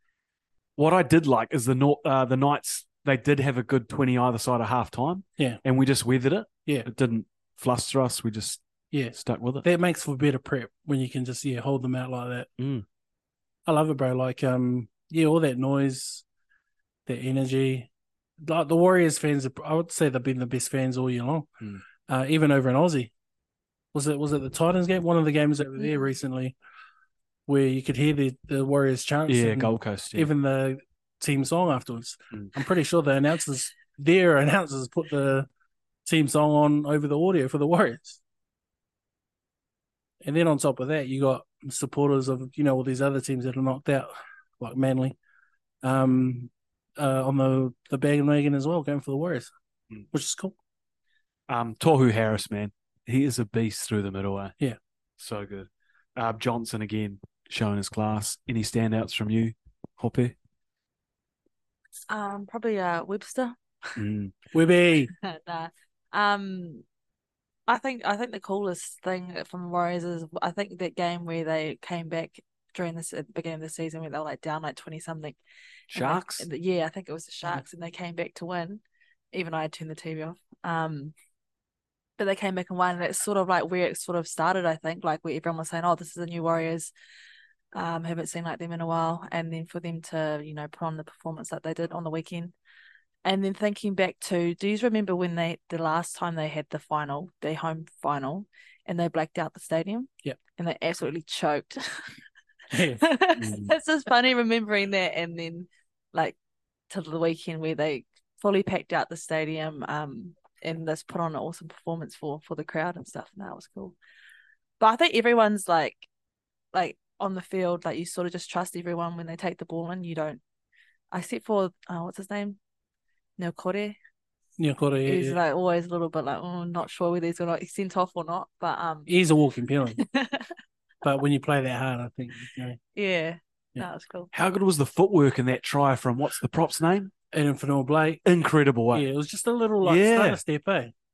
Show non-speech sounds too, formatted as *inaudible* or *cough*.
What I did like is the Nor- uh, the Knights. They did have a good twenty either side of half time. Yeah. and we just weathered it. Yeah. it didn't fluster us. We just Yeah, stuck with it. that makes for better prep when you can just yeah hold them out like that. Mm. I love it, bro. Like um yeah, all that noise, that energy. Like the Warriors fans, are, I would say they've been the best fans all year long, Mm. uh, even over in Aussie. Was it was it the Titans game? One of the games over there Mm. recently, where you could hear the, the Warriors chants. Yeah, and Gold Coast. Yeah. even the team song afterwards. Mm. I'm pretty sure the announcers, their announcers, put the team song on over the audio for the Warriors. And then on top of that, you got supporters of you know all these other teams that are knocked out, like Manly, um, uh, on the the bandwagon as well, going for the Warriors, Mm. which is cool. Um, Tohu Harris, man, he is a beast through the middle. Eh? Yeah. so good. Uh, Johnson again showing his class. Any standouts from you, Hoppe? Um, probably uh Webster. *laughs* Mm. Webby, nah. Um, I think I think the coolest thing from the Warriors is I think that game where they came back during this at the beginning of the season where they were like down like twenty something. and they- Sharks. and the- yeah, I think it was the Sharks, and they came back to win. Even I had turned the TV off. Um, but they came back and won, and it's sort of like where it sort of started. I think like where everyone was saying, "Oh, this is the new Warriors." Um, haven't seen like them in a while, and then for them to you know put on the performance that they did on the weekend, and then thinking back to, do you remember when they the last time they had the final, their home final, and they blacked out the stadium? Yep. and they absolutely choked. *laughs* Yeah. Mm. it's just funny remembering that and then like to the weekend where they fully packed out the stadium um and just put on an awesome performance for for the crowd and stuff and that was cool but i think everyone's like like on the field like you sort of just trust everyone when they take the ball in you don't except for uh, what's his name Neil Kore yeah, got it, yeah, he's yeah. like always a little bit like oh not sure whether he's gonna get sent off or not but um *laughs* he's a walking penalty. but when you play that hard, I think you know, yeah that was cool How good was the footwork in that try from what's the prop's name? an infinite Blake. Incredible. eh? Yeah, it was just a little like Yeah. starter step, eh? It